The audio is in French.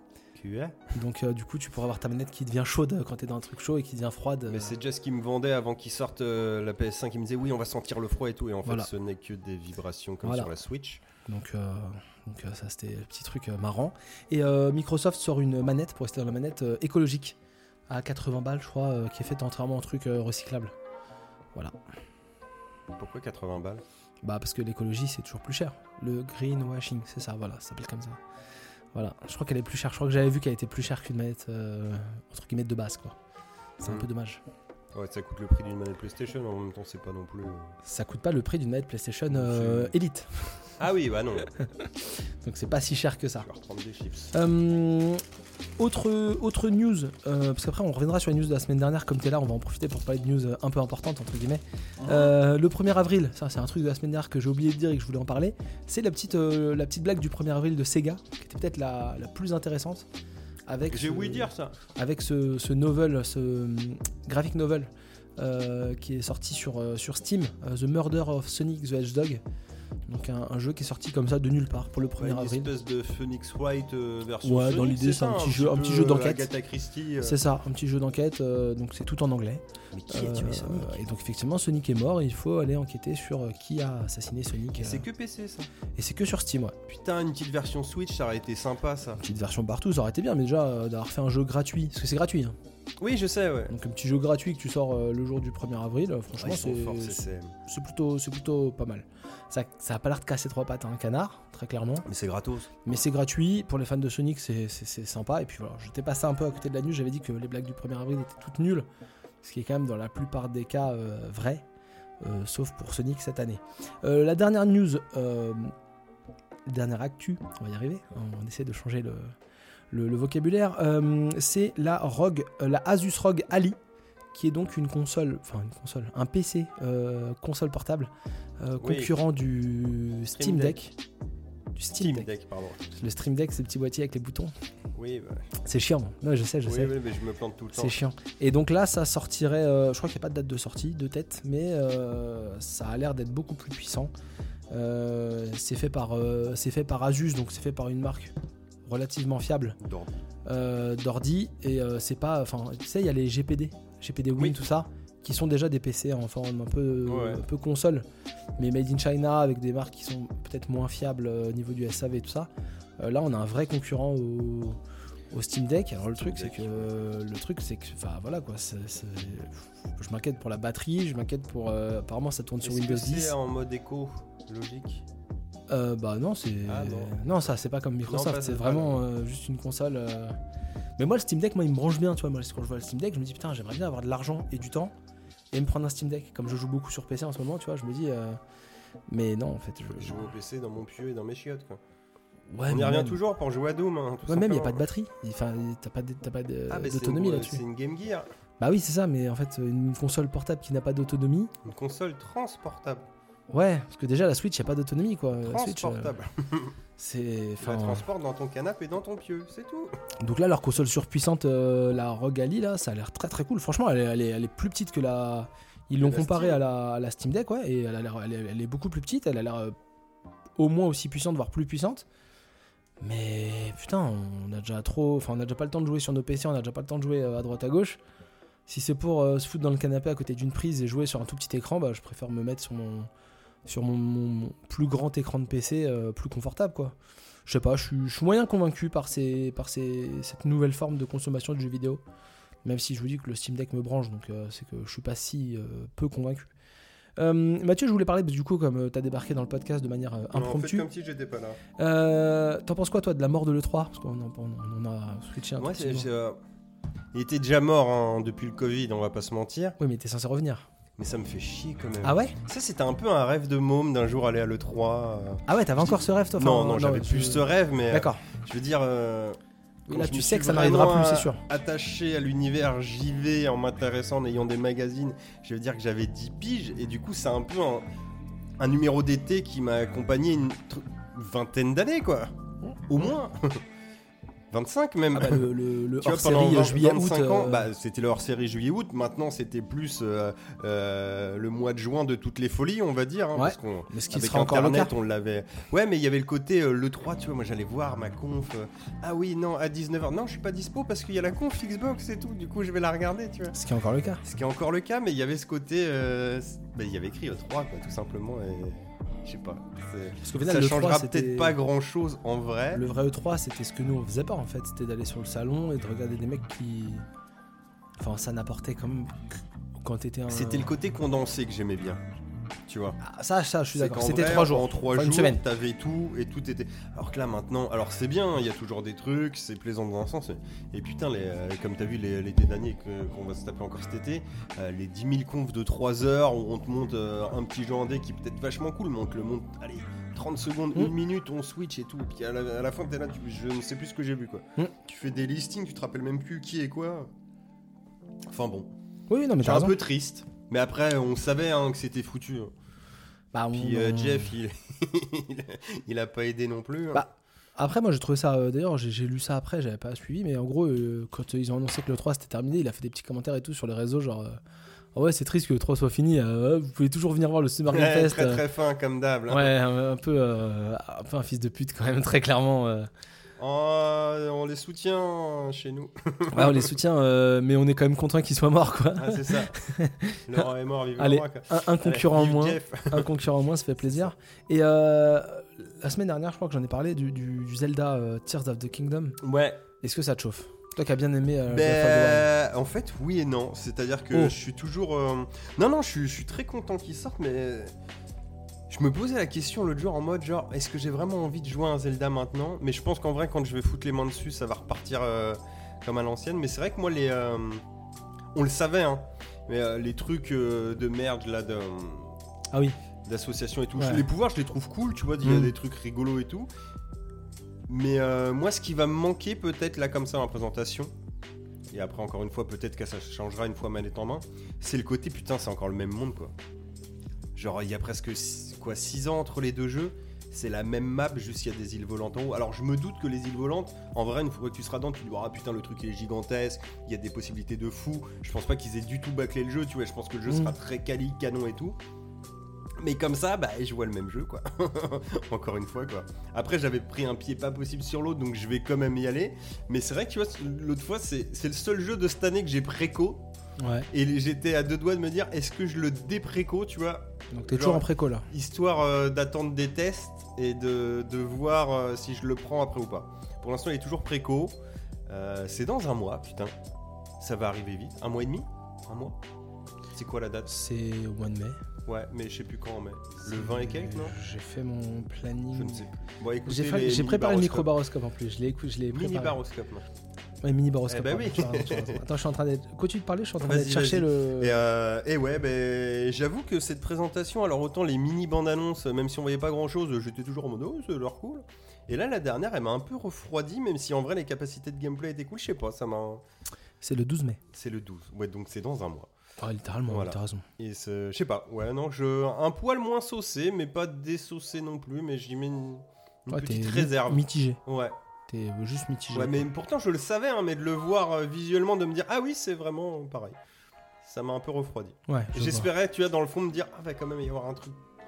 Donc euh, du coup, tu pourras avoir ta manette qui devient chaude quand t'es dans un truc chaud et qui devient froide. euh, Mais c'est déjà ce qu'ils me vendaient avant qu'ils sortent euh, la PS5. Ils me disaient oui, on va sentir le froid et tout. Et en fait, Voilà. ce n'est que des vibrations comme Voilà. sur la Switch. Donc, euh, donc euh, ça c'était le petit truc euh, marrant. Et euh, Microsoft sort une manette, pour rester dans la manette, euh, écologique à 80 balles je crois, euh, qui est faite entièrement en truc euh, recyclable. Pourquoi 80 balles Bah parce que l'écologie c'est toujours plus cher. Le greenwashing, c'est ça, voilà, ça s'appelle comme ça. Voilà, je crois qu'elle est plus chère, je crois que j'avais vu qu'elle était plus chère qu'une manette, euh, entre guillemets, de base quoi. C'est un Mm. peu dommage. Ouais, ça coûte le prix d'une manette PlayStation. En même temps, c'est pas non plus. euh. Ça coûte pas le prix d'une manette PlayStation euh, Elite, Ah oui, bah non. Je donc c'est pas si cher que ça. vais reprendre des chips. Euh, autre, autre news, euh, parce qu'après on reviendra sur les news de la semaine dernière, comme t'es là, on va en profiter pour parler de news euh, un peu importantes, entre guillemets. Ah. Euh, le 1er avril, ça c'est un truc de la semaine dernière que j'ai oublié de dire et que je voulais en parler, c'est la, petite euh, la petite blague du 1er avril de Sega, qui était peut-être la, la plus intéressante. Avec J'ai ce- ouï dire ça. Avec ce, ce novel, ce hum, graphic novel euh, qui est sorti sur, euh, sur Steam, euh, The Murder of Sonic the Hedgehog. Donc un, un jeu qui est sorti comme ça de nulle part pour le 1er Ouais, une avril. espèce de Phoenix Wright euh, version. Ouais, dans Sonic, l'idée, c'est ça, un petit jeu- un petit jeu peu d'enquête. Agatha Christie. euh, C'est ça, un petit jeu d'enquête, euh, donc c'est tout en anglais. Mais qui a Euh, tué Sonic Et donc effectivement, Sonic est mort, et il faut aller enquêter sur euh, qui a assassiné Sonic. Et euh, c'est que PC ça. et c'est que sur Steam, ouais. Putain, une petite version Switch, ça aurait été sympa ça. Une petite version partout, ça aurait été bien, mais déjà euh, d'avoir fait un jeu gratuit, parce que c'est gratuit. hein. Oui, je sais, ouais. Donc un petit jeu gratuit que tu sors euh, le jour du 1er avril, euh, Ouais, franchement, Ah, ils sont c'est- forts, CCM. c'est plutôt, c'est plutôt pas mal. Ça, ça a pas l'air de casser trois pattes à un canard, très clairement. Mais c'est gratos. Mais c'est gratuit, pour les fans de Sonic c'est- c'est c'est sympa. Et puis voilà, j'étais passé un peu à côté de la news, j'avais dit que les blagues du 1er avril étaient toutes nulles, ce qui est quand même dans la plupart des cas euh, vrai, euh, sauf pour Sonic cette année. Euh, la dernière news, euh, dernière actu, on va y arriver, on, on essaie de changer le, le- le vocabulaire, euh, c'est la ROG, euh, la Asus ROG Ali, qui est donc une console, enfin une console, un PC, euh, console portable, euh, Oui. concurrent du Steam Deck. Du Steam, Steam Deck. Deck, pardon. Le Stream Deck, c'est le petit boîtier avec les boutons. Oui, bah, C'est chiant. Non, je sais, je oui, sais. oui, mais je me plante tout le temps. C'est chiant. Et donc là, ça sortirait. euh, je crois qu'il n'y a pas de date de sortie de tête, mais euh, ça a l'air d'être beaucoup plus puissant. Euh, c'est fait par, euh, c'est fait par Asus, donc c'est fait par une marque relativement fiable Dans- euh, d'ordi. Et euh, c'est pas, enfin, tu sais, il y a les GPD, GPD Win, Oui. tout ça, qui sont déjà des PC en forme un peu, Ouais. un peu console, mais made in China avec des marques qui sont peut-être moins fiables euh, au niveau du SAV et tout ça. Euh, là, on a un vrai concurrent au, au Steam Deck. Alors le Steam truc, c'est Deck. que euh, le truc, c'est que, enfin, voilà quoi. c'est- c'est- je m'inquiète pour la batterie, je m'inquiète pour. euh, apparemment, ça tourne sur Est-ce que Windows c'est 10. en mode écho, logique. Euh, bah non, c'est. Ah, non. non, ça, c'est pas comme Non, Microsoft, pas- c'est pas- vraiment euh, juste une console. euh. Mais moi, le Steam Deck, moi, il me branche bien, tu vois. Moi, quand je vois le Steam Deck, je me dis putain, j'aimerais bien avoir de l'argent et du temps et me prendre un Steam Deck. Comme je joue beaucoup sur PC en ce moment, tu vois, je me dis. euh, Mais non, en fait, je. Je joue au PC dans mon pieu et dans mes chiottes. Quoi. Ouais, On mais y revient même- toujours pour jouer à Doom. hein, tout Ouais, même, il n'y a simplement. pas de batterie. Enfin, t'as pas de- t'as pas de- Ah, bah, c'est d'autonomie une- là-dessus. C'est une Game Gear, Bah oui, c'est ça, mais en fait, une console portable qui n'a pas d'autonomie. une console transportable. Ouais, parce que déjà, la Switch, il n'y a pas d'autonomie, quoi. La Switch, euh, Transportable. c'est. Tu la enfin, transportes dans ton canapé et dans ton pieu, c'est tout. Donc là, leur console surpuissante, euh, la ROG Ali, là, ça a l'air très très cool. Franchement, elle, est- elle est, elle est plus petite que la. Ils l'ont la comparée Steam. à la, à la Steam Deck, ouais, et elle, a l'air- elle est- elle est beaucoup plus petite. Elle a l'air euh, au moins aussi puissante, voire plus puissante. Mais putain, on a déjà trop. Enfin, on a déjà pas le temps de jouer sur nos PC, on a déjà pas le temps de jouer euh, à droite à gauche. Si c'est pour euh, se foutre dans le canapé à côté d'une prise et jouer sur un tout petit écran, bah, je préfère me mettre sur mon, sur mon, mon- mon plus grand écran de PC, euh, plus confortable, quoi je sais pas, je suis, je suis moyen convaincu par, ces, par ces, cette nouvelle forme de consommation de jeux vidéo. Même si je vous dis que le Steam Deck me branche, donc euh, c'est que je suis pas si euh, peu convaincu. Euh, Mathieu, je voulais parler, parce que du coup, comme tu as débarqué dans le podcast de manière euh, impromptue, Non, en fait, comme si j'étais pas là. euh, t'en penses quoi, toi, de la mort de l'E3 Parce qu'on en, on- on a switché un Moi, petit c'est- peu. c'est, euh, il était déjà mort hein, depuis le Covid, on va pas se mentir. Oui, mais t'es censé revenir. Mais ça me fait chier quand même. Ah ouais Ça, c'était un peu un rêve de môme d'un jour aller à l'E3. euh. Ah ouais, t'avais encore ce rêve, toi non, enfin, non, j'avais tu- plus ce rêve, mais euh, D'accord. je veux dire. euh, Mais quand là, je tu me sais suis que ça n'arrivera vraiment, plus, c'est euh, sûr. Attaché à l'univers JV en m'intéressant, en ayant des magazines, je veux dire que j'avais 10 piges, et du coup, c'est un peu un, un numéro d'été qui m'a accompagné une tr- vingtaine d'années, quoi. Au moins. 25 même. Ah bah, le, le, le Tu vois, pendant hors-série 20, juillet-août. 25 ans, euh, bah, c'était le hors-série juillet-août. Maintenant, c'était plus euh, euh, le mois de juin de toutes les folies, on va dire. hein, Ouais. Parce qu'on, mais ce qui avec sera encore le cas. Internet, on l'avait. Ouais, mais il y avait le côté euh, le 3, tu vois. Moi, j'allais voir ma conf. euh, ah oui, non, à 19h. Non, je suis pas dispo parce qu'il y a la conf Xbox et tout. Du coup, je vais la regarder, tu vois. Ce qui est encore le cas. Ce qui est encore le cas, mais il y avait ce côté. euh, c- bah, il y avait écrit le 3, quoi, tout simplement. Et je sais pas. c'est- Parce qu'au final, ça le changera 3, c'était- peut-être pas grand-chose en vrai. Le vrai E3, c'était ce que nous on faisait pas en fait, c'était d'aller sur le salon et de regarder des mecs qui. Enfin, ça n'apportait comme. Quand t'étais un. C'était le côté condensé que j'aimais bien. Tu vois. Ah, ça, ça, je suis C'est d'accord. qu'en C'était vrai, trois jours. En trois Enfin, une jours, semaine. t'avais tout et tout était. Alors que là maintenant, alors c'est bien, il y a toujours des trucs, c'est plaisant dans un sens. mais- Et putain, les, euh, comme t'as vu les- l'été dernier que- qu'on va se taper encore cet été, euh, les 10 000 confs de 3 heures où on te monte euh, un petit jeu indé qui est peut-être vachement cool, mais on te le monte, allez, 30 secondes, Mm. une minute, on switch et tout. Puis à la, à la fin, t'es là, tu- je ne sais plus ce que j'ai vu quoi. Mm. Tu fais des listings, tu te rappelles même plus qui est quoi. Enfin bon, Oui, oui, non, mais c'est t'as un raison. peu triste. Mais après, on savait hein, que c'était foutu. hein. Bah, on- Puis euh, on- Jeff, il, il, il a pas aidé non plus. hein. Bah, Après, moi, j'ai trouvé ça. euh, D'ailleurs, j'ai- j'ai lu ça après, j'avais pas suivi, mais en gros, euh, quand euh, ils ont annoncé que le 3 c'était terminé, il a fait des petits commentaires et tout sur les réseaux, genre. euh, Ah ouais, c'est triste que le 3 soit fini. euh, vous pouvez toujours venir voir le Summer Game Ouais, Fest. très euh, très fin comme d'hab. là. ouais, un, un peu, euh, un peu un fils de pute quand même, très clairement. euh. Oh, on les soutient chez nous. Ouais, on les soutient, euh, mais on est quand même content qu'ils soient morts, quoi. Ah, c'est ça. Laurent est mort, vive Allez, le roi. quoi. Un, un concurrent en Vive moins. Jeff. un concurrent en moins, ça fait plaisir. Et euh, la semaine dernière, je crois que j'en ai parlé du, du- du Zelda euh, Tears of the Kingdom. Ouais. Est-ce que ça te chauffe Toi qui as bien aimé euh, Breath of the Wild. Ben, en fait, oui et non. C'est-à-dire que Oh. je suis toujours. euh, Non, non, je suis, je suis très content qu'il sorte, mais. Je me posais la question l'autre jour en mode genre, est-ce que j'ai vraiment envie de jouer à un Zelda maintenant Mais je pense qu'en vrai, quand je vais foutre les mains dessus, ça va repartir euh, comme à l'ancienne. Mais c'est vrai que moi, les. euh, On le savait, hein. Mais euh, les trucs euh, de merde, là, de. Ah oui. D'association et tout. Ouais. Les pouvoirs, je les trouve cool, tu vois, il y a Mm. des trucs rigolos et tout. Mais euh, moi, ce qui va me manquer, peut-être là, comme ça, en présentation, et après, encore une fois, peut-être que ça changera une fois manette en main, c'est le côté putain, c'est encore le même monde quoi. Genre, il y a presque six- quoi 6 ans entre les deux jeux, c'est la même map jusqu'à des îles volantes en haut. Alors, je me doute que les îles volantes, en vrai, une fois que tu seras dedans, tu te diras ah, putain, le truc il est gigantesque, il y a des possibilités de fou. Je pense pas qu'ils aient du tout bâclé le jeu, tu vois. Je pense que le jeu Mm. sera très quali, canon et tout. Mais comme ça, bah, je vois le même jeu, quoi. Encore une fois, quoi. Après, j'avais pris un pied pas possible sur l'autre, donc je vais quand même y aller. Mais c'est vrai que, tu vois, l'autre fois, c'est c'est le seul jeu de cette année que j'ai préco. Ouais. Et j'étais à deux doigts de me dire, est-ce que je le dépréco, tu vois, Donc t'es Genre- toujours en préco là. histoire euh, d'attendre des tests et de, de voir euh, si je le prends après ou pas. Pour l'instant, il est toujours préco. Euh, c'est dans un mois, putain. Ça va arriver vite. Un mois et demi Un mois C'est quoi la date C'est au mois de mai. Ouais, mais je sais plus quand, mais le 20 et quelques, non J'ai fait mon planning. Je ne sais plus. Bon, écoutez, J'ai fait- les j'ai préparé le mini-baroscopes. micro-baroscope en plus. Je l'ai écou- je l'ai préparé. Mini baroscope. non. Ouais, mini baroscope. Eh ben pardon, oui. tu as raison, tu as raison. Attends, je suis en train d'être. Continue de parler, je suis en train Vas-y, d'aller chercher le. Et, euh, et ouais, ben, j'avoue que cette présentation, alors autant les mini bandes annonces, même si on voyait pas grand chose, j'étais toujours en mode oh, c'est leur cool. Et là, la dernière, elle m'a un peu refroidi, même si en vrai les capacités de gameplay étaient cool, je sais pas, ça m'a. C'est le 12 mai. C'est le 12, ouais, donc c'est dans un mois. Ah, littéralement, Voilà. t'as raison. Et ce- je sais pas, ouais, non, je. Un poil moins saucé, mais pas désaucé non plus, mais j'y mets une, une Ouais, petite mi- réserve. Mitigé. Ouais. T'es euh, juste mitigé. Ouais, mais pourtant je le savais, hein, mais de le voir euh, visuellement, de me dire ah oui, c'est vraiment pareil. Ça m'a un peu refroidi. Ouais, Et je vois. J'espérais, tu vois, dans le fond, me dire ah va quand même y avoir un truc.